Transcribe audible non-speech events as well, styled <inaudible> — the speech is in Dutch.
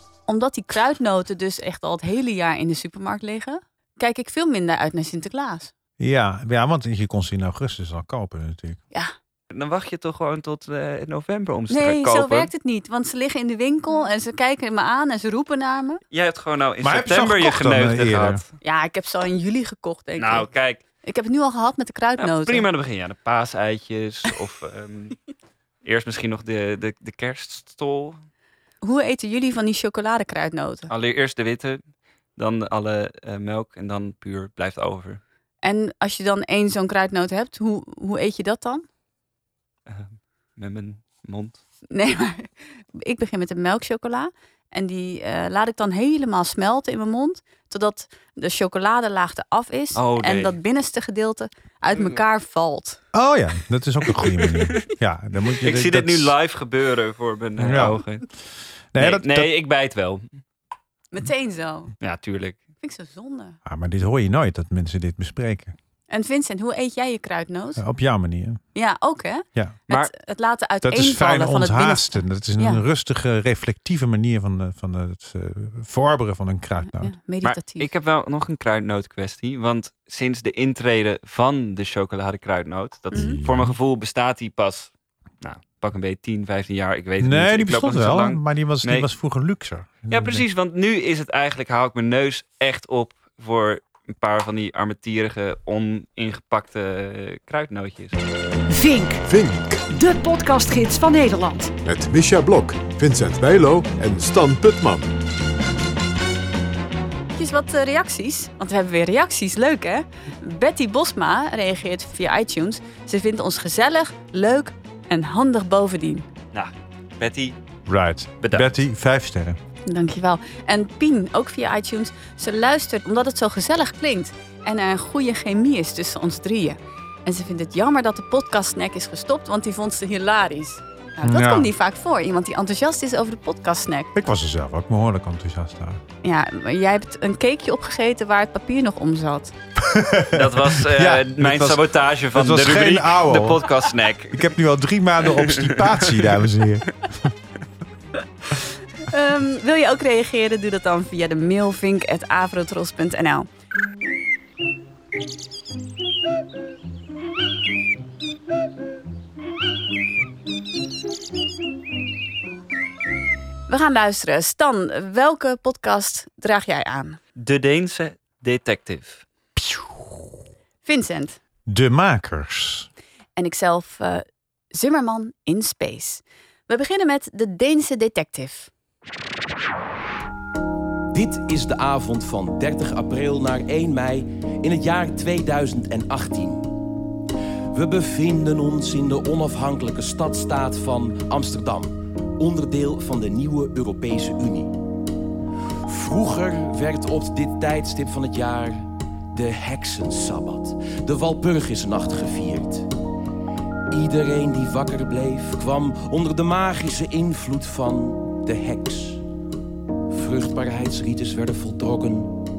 Omdat die kruidnoten dus echt al het hele jaar in de supermarkt liggen, kijk ik veel minder uit naar Sinterklaas. Ja, ja, want je kon ze in augustus al kopen natuurlijk. Ja. Dan wacht je toch gewoon tot eh, november om ze Nee, te kopen. zo werkt het niet. Want ze liggen in de winkel en ze kijken me aan en ze roepen naar me. Jij hebt gewoon nou in Maar heb je ze al september je, gekocht dan, geneugde eh, eerder? gehad. Ja, ik heb ze al in juli gekocht, denk Nou, ik. kijk. Ik heb het nu al gehad met de nou, kruidnoten. prima, dan begin je aan de <laughs> paaseitjes. of ehm, eerst misschien nog de, de, de kerststol. Hoe eten jullie van die chocoladekruidnoten? Allereerst de witte, dan alle eh, melk en dan puur blijft over. En als je dan één zo'n kruidnoot hebt, hoe, hoe eet je dat dan? Ehm, met mijn mond. Nee, <laughs> maar ik begin met een melkchocola. En die eh, laat ik dan helemaal smelten in mijn mond. Totdat de chocoladelaag eraf is. Oh, En nee. dat binnenste gedeelte uit elkaar valt. Oh ja, dat is ook een goede <laughs> manier. Ja, dan moet je Ik zie dit dat- nu live gebeuren voor mijn eh, Ja. ogen. Nee, Nee, dat, nee, dat- ik bijt wel. Meteen zo. Ja, tuurlijk. Vind ik zo zonde. Ah, maar dit hoor je nooit, dat mensen dit bespreken. En Vincent, hoe eet jij je kruidnoot? Ja, Ja, op jouw manier. ook hè? Ja. Maar- het, het laten Dat is fijn uiteenvallen van het binnenste. onthaasten. Dat is een Ja. rustige, reflectieve manier van, de, van het eh, verorberen van een kruidnoot. Ja, Maar meditatief. ik heb wel nog een kruidnootkwestie. Want sinds de intrede van de chocoladekruidnoot, dat is- Mhm. voor mijn gevoel bestaat die pas, nou, pak een beetje 10, 15 jaar. Ik weet het niet. Nee, die Ik loop nog bestond niet zo wel, lang. maar die was, die Nee. was vroeger luxer. Ja, precies. Want nu is het eigenlijk, hou ik mijn neus echt op voor een paar van die armetierige, oningepakte eh, kruidnootjes. Vink, Vink. de podcastgids van Nederland. Met Misha Blok, Vincent Bijlo en Stan Putman. Eventjes wat eh, reacties, want we hebben weer reacties. Leuk hè? Betty Bosma reageert via iTunes. Ze vindt ons gezellig, leuk en handig bovendien. Nou, Betty, Right. Bedankt. Betty, vijf sterren. Dankjewel. En Pien, ook via iTunes. Ze luistert omdat het zo gezellig klinkt en er een goede chemie is tussen ons drieën. En ze vindt het jammer dat de podcastsnack is gestopt, want die vond ze hilarisch. Nou, dat Ja. komt niet vaak voor. Iemand die enthousiast is over de podcastsnack. Ik was er zelf ook behoorlijk enthousiast aan. Ja, maar jij hebt een cakeje opgegeten waar het papier nog om zat. dat <laughs> was eh, Ja, mijn dat was- sabotage van dat de was geen rubriek ouwe. De Podcast Snack. Ik heb nu al drie maanden <laughs> obstipatie, dames en heren. Ehm, wil je ook reageren? Doe dat dan via de mail vink.avrotros.nl We gaan luisteren. Stan, welke podcast draag jij aan? De Deense Detective. Vincent De makers. en ikzelf, eh, Zimmerman in Space. We beginnen met de Deense detective. Dit is de avond van 30 april naar 1 mei in het jaar 2018. We bevinden ons in de onafhankelijke stadstaat van Amsterdam, onderdeel van de nieuwe Europese Unie. Vroeger werd op dit tijdstip van het jaar de Heksensabbat, de Walpurgisnacht gevierd. Iedereen die wakker bleef kwam onder de magische invloed van de heks. Vruchtbaarheidsrites werden voltrokken